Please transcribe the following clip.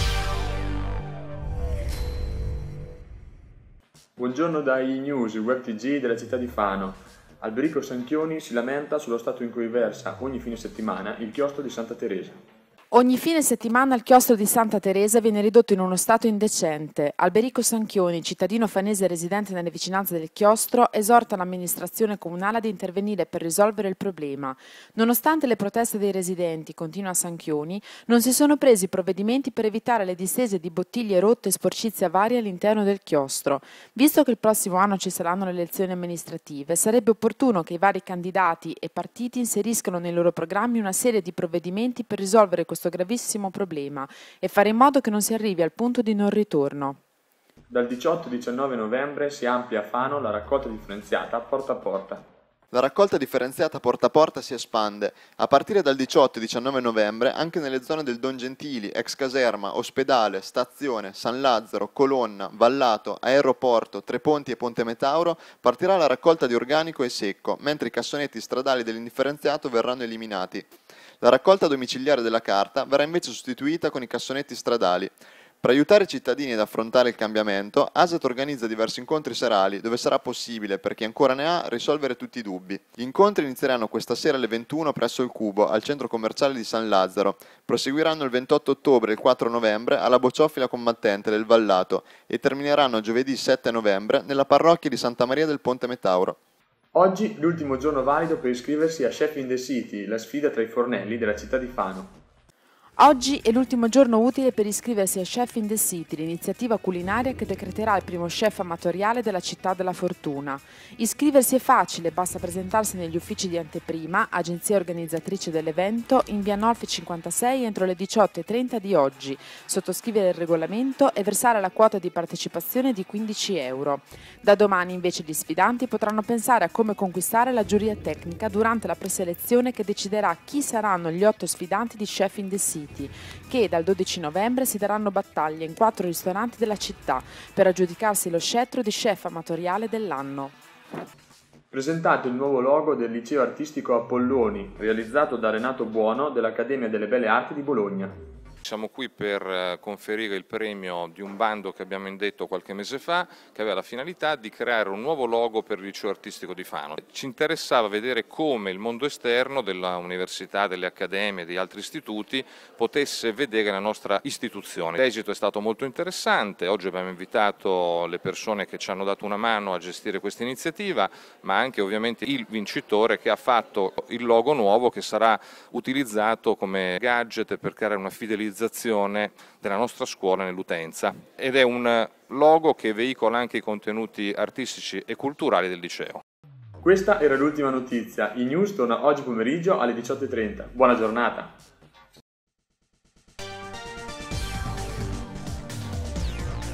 Buongiorno dai news web TG della città di Fano. Alberico Sanchioni si lamenta sullo stato in cui versa ogni fine settimana il chiostro di Santa Teresa. Ogni fine settimana il chiostro di Santa Teresa viene ridotto in uno stato indecente. Alberico Sanchioni, cittadino fanese residente nelle vicinanze del chiostro, esorta l'amministrazione comunale ad intervenire per risolvere il problema. Nonostante le proteste dei residenti, continua Sanchioni, non si sono presi provvedimenti per evitare le distese di bottiglie rotte e sporcizia varie all'interno del chiostro. Visto che il prossimo anno ci saranno le elezioni amministrative, sarebbe opportuno che i vari candidati e partiti inseriscano nei loro programmi una serie di provvedimenti per risolvere questo questo gravissimo problema e fare in modo che non si arrivi al punto di non ritorno. Dal 18-19 novembre si amplia a Fano la raccolta differenziata porta a porta. La raccolta differenziata porta a porta si espande. A partire dal 18 19 novembre, anche nelle zone del Don Gentili, ex caserma, ospedale, stazione, San Lazzaro, Colonna, Vallato, Aeroporto, Treponti e Ponte Metauro, partirà la raccolta di organico e secco, mentre i cassonetti stradali dell'indifferenziato verranno eliminati. La raccolta domiciliare della carta verrà invece sostituita con i cassonetti stradali. Per aiutare i cittadini ad affrontare il cambiamento, ASET organizza diversi incontri serali dove sarà possibile, per chi ancora ne ha, risolvere tutti i dubbi. Gli incontri inizieranno questa sera alle 21 presso il Cubo, al centro commerciale di San Lazzaro. Proseguiranno il 28 ottobre e il 4 novembre alla Bociofila Combattente del Vallato e termineranno giovedì 7 novembre nella parrocchia di Santa Maria del Ponte Metauro. Oggi l'ultimo giorno valido per iscriversi a Chef in the City, la sfida tra i fornelli della città di Fano. Oggi è l'ultimo giorno utile per iscriversi a Chef in the City, l'iniziativa culinaria che decreterà il primo chef amatoriale della città della fortuna. Iscriversi è facile, basta presentarsi negli uffici di anteprima, agenzia organizzatrice dell'evento, in via Nolfi 56 entro le 18.30 di oggi, sottoscrivere il regolamento e versare la quota di partecipazione di 15 euro. Da domani invece gli sfidanti potranno pensare a come conquistare la giuria tecnica durante la preselezione che deciderà chi saranno gli otto sfidanti di Chef in the City City, che dal 12 novembre si daranno battaglia in quattro ristoranti della città per aggiudicarsi lo scettro di chef amatoriale dell'anno. Presentato il nuovo logo del liceo artistico Apolloni, realizzato da Renato Buono dell'Accademia delle Belle Arti di Bologna. Siamo qui per eh, conferire il premio di un bando che abbiamo indetto qualche mese fa, che aveva la finalità di creare un nuovo logo per il liceo artistico di Fano. Ci interessava vedere come il mondo esterno dell'università, delle accademie, di altri istituti potesse vedere la nostra istituzione. L'esito è stato molto interessante, oggi abbiamo invitato le persone che ci hanno dato una mano a gestire questa iniziativa, ma anche ovviamente il vincitore che ha fatto il logo nuovo che sarà utilizzato come gadget per creare una fidelizzazione valorizzazione della nostra scuola nell'utenza ed è un logo che veicola anche i contenuti artistici e culturali del liceo. Questa era l'ultima notizia, il news torna oggi pomeriggio alle 18.30. Buona giornata!